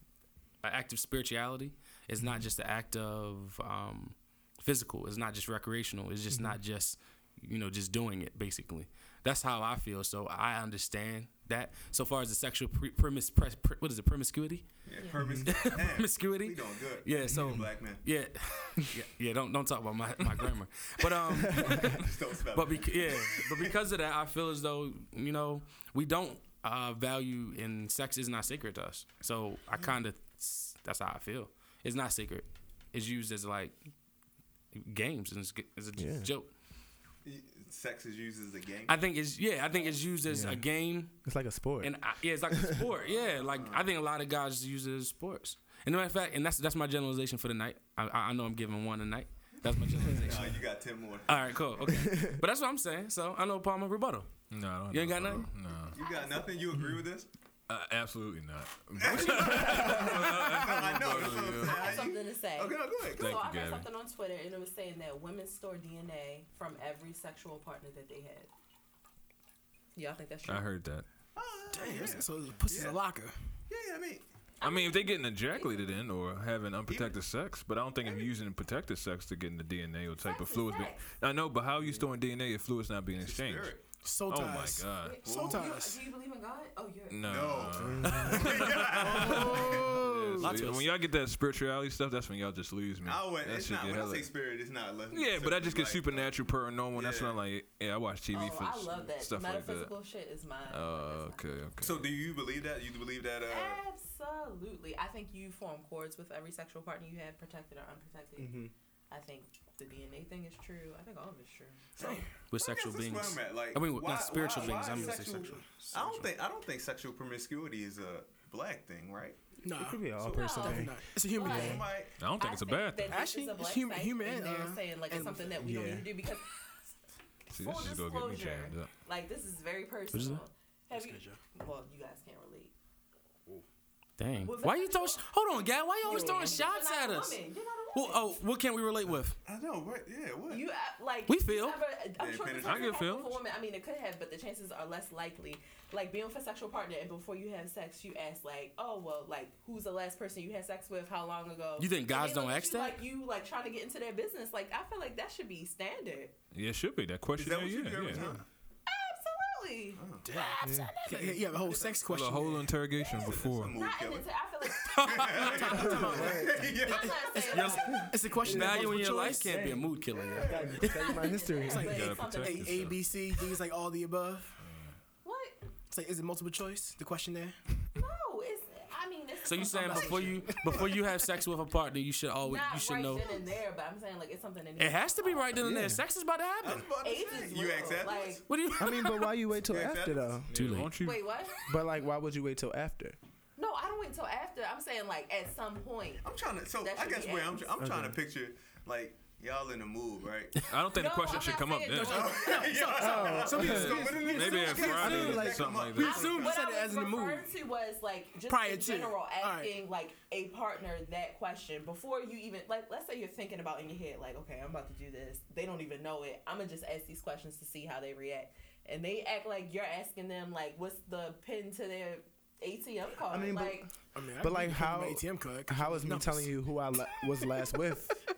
an act of spirituality. It's not just an act of um, physical. It's not just recreational. It's just not just you know, just doing it basically. That's how I feel. So I understand that. So far as the sexual pre- premise, pres pre- what is it, promiscuity? Yeah, permis- damn, Promiscuity? We doing good. Yeah, We so- a black man. Yeah, yeah, yeah. Don't don't talk about my, my grammar. But um, Just don't spell but it. bec- yeah, but because of that, I feel as though you know we don't uh, value and sex is not sacred to us. So I kind of that's how I feel. It's not sacred. It's used as like games and it's, g- it's a j- Yeah. joke. Sex is used as a game. I think it's yeah. I think it's used as a game It's like a sport. and I, yeah, it's like a sport. Yeah, like I think a lot of guys use it as sports. And matter of fact, and that's that's my generalization for the night. I, I I know I'm giving one tonight. That's my generalization. Uh, you got ten more. All right, cool. Okay, but that's what I'm saying. So I know Palmer rebuttal. No, I don't You ain't got know. nothing? No, You got nothing. You agree with this? uh, absolutely not. I know. That's what I'm I saying. have How you- something to say. Okay, no, go ahead. Go Thank so you, I heard Gabby. something on Twitter, and it was saying that women store DNA from every sexual partner that they had. Yeah, I think that's true. I heard that. Damn, so the pussy's a locker. Yeah, I mean, I mean, if they're getting ejaculated in or having unprotected sex, but I don't think if you're using protected sex to get in the DNA or type of is fluids. sex. I know, but how are you storing DNA if fluids not being exchanged? spirit. So Oh my ties. god. So You- ties. Do you believe in God? Oh, you're. No. No. Oh. Yeah, Lots so of when us. y'all get that spirituality stuff, that's when y'all just lose me. I would. That It's shit not. get When I hella- say spirit, it's not. like- Yeah, but I just get like- supernatural, paranormal. and That's when I'm like, yeah, I watch TV Oh, for I s- love that. stuff like that. Metaphysical shit is mine. Uh, okay, okay. So, do you believe that? You believe that? Uh, Absolutely. I think you form cords with every sexual partner you had, protected or unprotected. Mm-hmm. I think the DNA thing is true. I think all of it's true. with I guess sexual that's beings. where I'm at, like, I mean, why- not spiritual why- beings. why I'm gonna say sexual- sexual. I don't think. I don't think sexual promiscuity is a black thing, right? Nah, it could be an all So- person No. nah. It's a human Why? thing. Somebody- I don't think it's a bad that thing. this Actually, is a it's black human- site, human and and, they're uh, saying like it's and- something that we don't yeah. need to do because See, full this is gonna get me disclosure. jammed up. like this is very is personal. Have you? good, Joe. Well, you guys can't relate. Dang. Well, Why that- you throw? sh- Hold on, Gad. Why you always Oh, throwing You're shots not at a us? woman. You're not a Well, woman. oh, what can we relate with? I know. What? Yeah. What? You uh, like We you feel. Ever, I'm Yeah, sure penetrate. this I doesn't get happen feelings. for women. I mean, it could have, but the chances are less likely. Like being with a sexual partner, and before you have sex, you ask like, "Oh well, like who's the last person you had sex with? How long ago?" You think And they guys don't look at ask you that? Like you like trying to get into their business. Like I feel like that should be standard. Yeah, it should be that is question. that what yeah, you do every yeah. time? Absolutely. Damn. Yeah, yeah, You have a whole sex There's question. a whole there. interrogation before. Mood Not in killer. the. I feel like Yeah. I'm not saying. like, It's a question. that Value in multiple your life choice. can't be a mood killer. yeah. Tell you my history. but gotta it's something- protect A, A, B, C, D E, is like all the above. What? It's like, is it multiple choice? The questionnaire? No, it's. I mean, it's So you saying before you before you have sex with a partner, you should always Not you should right know. then and there, but I'm saying like it's something that It needs has to be right then and there. Sex is about to happen. Age is You real. ask that? Like, What do you? I mean, but why you wait till Yeah, after that's- though? Too late. Won't you? wait, what? But like, why would you wait till after? No, I don't wait until after. I'm saying like at some point. I'm trying to. So That I should guess be where I'm, asked. I'm trying to picture like y'all in the mood, right? I don't think No, the question I'm should not come up saying then. don't. I So we Yeah. Maybe at Friday or like- something like We that. assume you what said I it was as in the mood. referring to was like just Prior in to. general All right. asking like a partner that question before you even like let's say you're thinking about in your head like okay I'm about to do this they don't even know it I'm gonna just ask these questions to see how they react and they act like you're asking them like what's the pin to their ATM card mean, but- like I mean, I But, like, can give you my how- ATM card. 'cause How is me numbers. telling you who I la- was last with